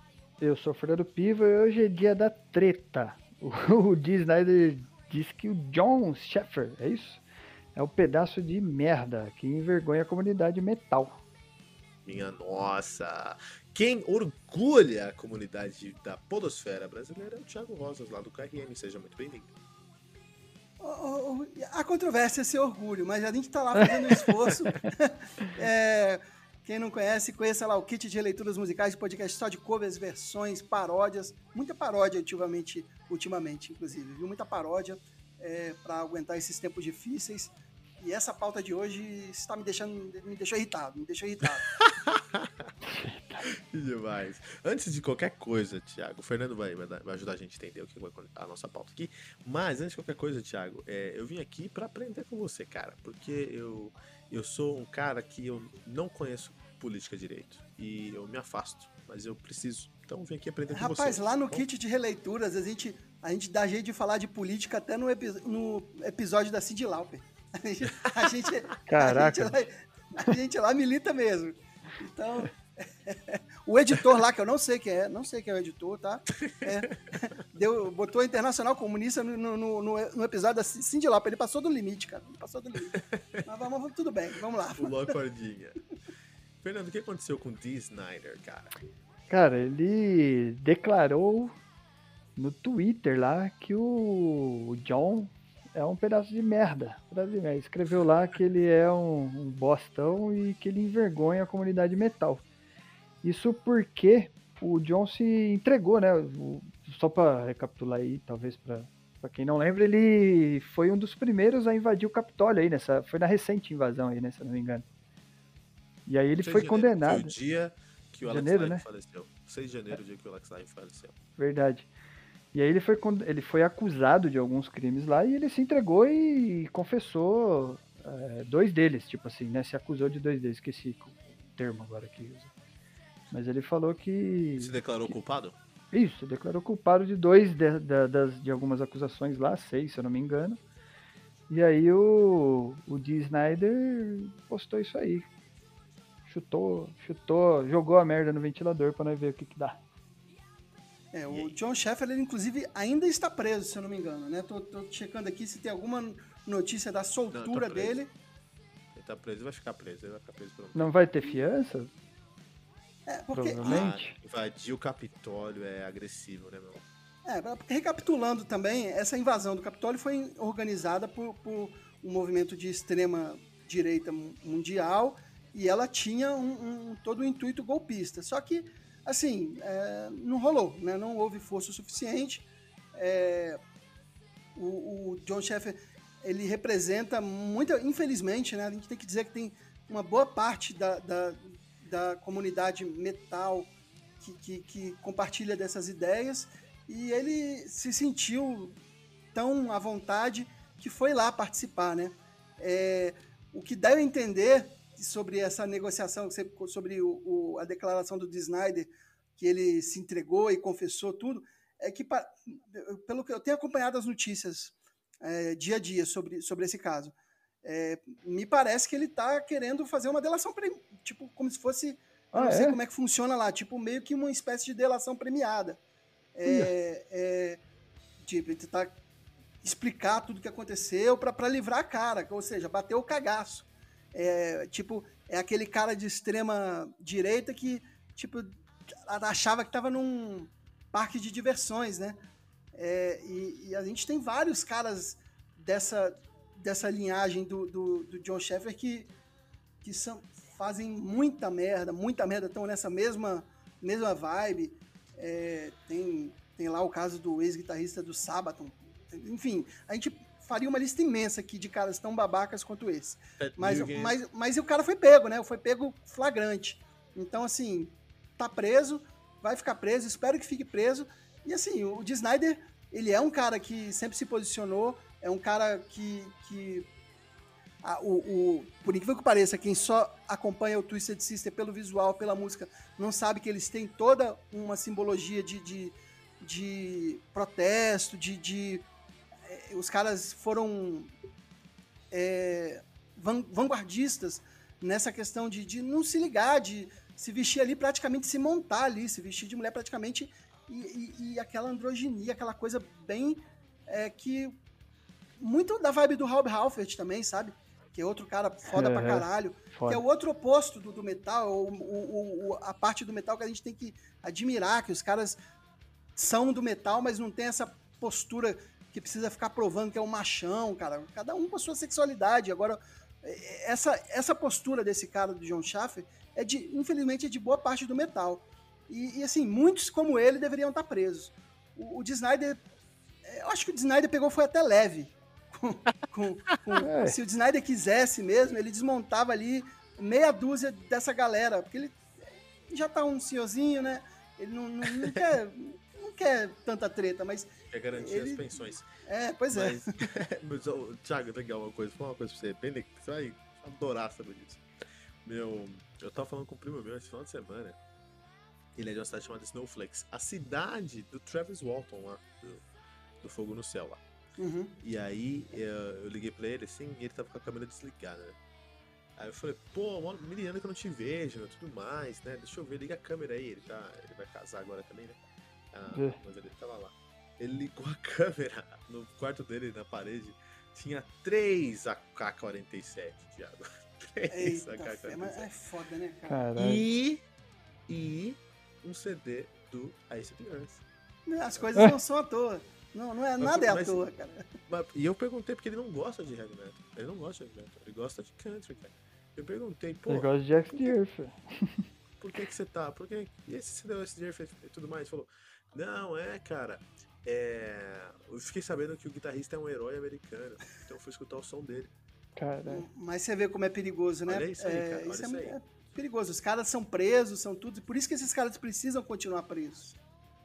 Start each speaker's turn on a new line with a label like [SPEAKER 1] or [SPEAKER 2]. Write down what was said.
[SPEAKER 1] Eu sou Fernando Piva e hoje é dia da treta. O D. Snyder diz que o John Sheffer, é isso? É um pedaço de merda que envergonha a comunidade metal.
[SPEAKER 2] Minha nossa! Quem orgulha a comunidade da podosfera brasileira é o Thiago Rosas, lá do KRM. Seja muito bem-vindo.
[SPEAKER 3] A controvérsia é esse orgulho, mas a gente está lá fazendo um esforço. é, quem não conhece, conheça lá o kit de leituras musicais, podcast só de covers, versões, paródias. Muita paródia ultimamente, ultimamente inclusive, viu? Muita paródia é, para aguentar esses tempos difíceis. E essa pauta de hoje está me deixando, me deixou irritado, me deixou irritado.
[SPEAKER 2] Demais. Antes de qualquer coisa, Thiago, o Fernando vai, vai ajudar a gente a entender o que vai a nossa pauta aqui. Mas antes de qualquer coisa, Thiago, é, eu vim aqui para aprender com você, cara, porque eu eu sou um cara que eu não conheço política direito e eu me afasto, mas eu preciso. Então eu vim aqui aprender
[SPEAKER 3] Rapaz,
[SPEAKER 2] com você.
[SPEAKER 3] Rapaz, lá no
[SPEAKER 2] então...
[SPEAKER 3] kit de releituras a gente a gente dá jeito de falar de política até no, epi no episódio da Cindy Lauper. A gente, a gente,
[SPEAKER 1] Caraca.
[SPEAKER 3] A gente, lá, a gente lá milita mesmo. Então, o editor lá, que eu não sei quem é, não sei quem é o editor, tá? É, deu, botou Internacional Comunista no, no, no, no episódio da Cindy Lauper. Ele passou do limite, cara. Ele passou do limite. Mas vamos, tudo bem, vamos lá.
[SPEAKER 2] Pulou a cordinha. Fernando, o que aconteceu com o Dee Snyder, cara?
[SPEAKER 1] Cara, ele declarou no Twitter lá que o John é um pedaço de merda. Pedaço de merda. Escreveu lá que ele é um, um bostão e que ele envergonha a comunidade metal. Isso porque o John se entregou, né? Só para recapitular aí, talvez para para quem não lembra, ele foi um dos primeiros a invadir o Capitólio aí nessa, foi na recente invasão aí, né, se eu não me engano. E aí ele foi condenado. Foi o
[SPEAKER 2] dia que o Alex janeiro, né? faleceu. 6 de janeiro, o dia que o Alex Lyon faleceu.
[SPEAKER 1] Verdade. E aí ele foi, ele foi acusado de alguns crimes lá e ele se entregou e confessou é, dois deles, tipo assim, né? Se acusou de dois deles, esqueci o termo agora que usa. Mas ele falou que.
[SPEAKER 2] Se declarou
[SPEAKER 1] que,
[SPEAKER 2] culpado?
[SPEAKER 1] Isso, declarou culpado de dois de, de, das, de algumas acusações lá, seis, se eu não me engano. E aí o, o D. Snyder postou isso aí. Chutou, chutou, jogou a merda no ventilador pra nós ver o que, que dá.
[SPEAKER 3] É, o John Sheffer, ele inclusive ainda está preso, se eu não me engano, né? Tô, tô checando aqui se tem alguma notícia da soltura não, tá dele.
[SPEAKER 2] Ele tá preso, ele vai ficar preso, ele vai ficar preso
[SPEAKER 1] Não vai ter fiança?
[SPEAKER 3] É, porque...
[SPEAKER 1] Provavelmente.
[SPEAKER 2] Ah, invadir o Capitólio é agressivo, né, meu?
[SPEAKER 3] É, recapitulando também, essa invasão do Capitólio foi organizada por, por um movimento de extrema direita mundial e ela tinha um, um todo o um intuito golpista. Só que assim, é, não rolou, né? não houve força suficiente. É, o, o, John Sheffer, ele representa muito, infelizmente, né? a gente tem que dizer que tem uma boa parte da, da, da comunidade metal que, que, que, compartilha dessas ideias e ele se sentiu tão à vontade que foi lá participar, né? É, o que deve entender sobre essa negociação, sobre o, o, a declaração do. Snyder, que ele se entregou e confessou tudo, é que, pelo que eu tenho acompanhado as notícias é, dia a dia sobre, sobre esse caso, é, me parece que ele está querendo fazer uma delação, tipo, como se fosse, ah, não sei é? como é que funciona lá, tipo, meio que uma espécie de delação premiada. É, é, tipo, tá explicar tudo o que aconteceu para livrar a cara, ou seja, bater o cagaço. É, tipo, é aquele cara de extrema direita que, tipo, achava que estava num parque de diversões, né? É, e, e, a gente tem vários caras dessa, dessa linhagem do, do, do John Sheffer que, que são, fazem muita merda, muita merda, estão nessa mesma, mesma vibe. É, tem, tem lá o caso do ex-guitarrista do Sabaton. Enfim, a gente faria uma lista imensa aqui de caras tão babacas quanto esse. Mas, mas, mas o cara foi pego, né? Foi pego flagrante. Então, assim, tá preso, vai ficar preso, espero que fique preso. E assim, o D. Snyder, ele é um cara que sempre se posicionou, é um cara que. que a, o, o, por incrível que pareça, quem só acompanha o Twisted Sister pelo visual, pela música, não sabe que eles têm toda uma simbologia de, de, de protesto, de, de os caras foram é, vanguardistas nessa questão de, de não se ligar, de se vestir ali, praticamente se montar ali, se vestir de mulher praticamente, e, e, e aquela androginia, aquela coisa bem é, que. Muito da vibe do Rob Halford também, sabe? Que é outro cara foda é, pra caralho. Foda. Que é o outro oposto do, do metal, o, o, o, a parte do metal que a gente tem que admirar, que os caras são do metal, mas não tem essa postura que precisa ficar provando que é um machão, cara. Cada um com a sua sexualidade. Agora, é, essa, essa postura desse cara do John Schaffer é de, infelizmente, é de boa parte do metal. E, e assim, muitos como ele deveriam estar presos. O, o de Snyder, é, eu acho que o de Snyder pegou foi até leve. Com, com, com, é. Se o de Snyder quisesse mesmo, ele desmontava ali meia dúzia dessa galera, porque ele já tá um senhorzinho, né? Ele não, não, não quer, não quer tanta treta, mas.
[SPEAKER 2] Quer garantir ele... as pensões.
[SPEAKER 3] É, pois é.
[SPEAKER 2] Mas, mas Thiago, legal uma coisa, falar uma coisa pra você, bem, você vai adorar saber disso. Meu, eu tava falando com um primo meu esse final de semana. Ele é de uma cidade chamada Snowflakes. A cidade do Travis Walton lá, do, do Fogo no Céu lá.
[SPEAKER 3] Uhum.
[SPEAKER 2] E aí eu, eu, liguei pra ele assim e ele tava com a câmera desligada, né? Aí eu falei, pô, miliano que eu não te vejo, né, tudo mais, né? Deixa eu ver, liga a câmera aí, ele tá. Ele vai casar agora também, né? Ah, é. Mas ele tava lá. Ele ligou a câmera no quarto dele, na parede, tinha três AK-47, Thiago.
[SPEAKER 3] Três AK-47. Mas é foda, né,
[SPEAKER 1] cara?
[SPEAKER 2] E. E um CD do Ice Earth.
[SPEAKER 3] As coisas não são à toa. Não, não é mas, nada é à toa, cara.
[SPEAKER 2] Mas, e eu perguntei porque ele não gosta de heavy metal. Ele não gosta de heavy metal, ele gosta de country, cara. Eu perguntei, pô.
[SPEAKER 1] Ele gosta de Jack Earth.
[SPEAKER 2] Por que que você tá? Por que... E esse CD do Ice Earth e tudo mais? Ele falou, não, é, cara. É... Eu fiquei sabendo que o guitarrista é um herói americano. Então eu fui escutar o som dele.
[SPEAKER 1] Caralho.
[SPEAKER 3] Mas você vê como é perigoso, né?
[SPEAKER 2] Olha isso aí, cara. Olha isso,
[SPEAKER 3] isso é, é, perigoso. Os caras são presos, são tudo. Por isso que esses caras precisam continuar presos.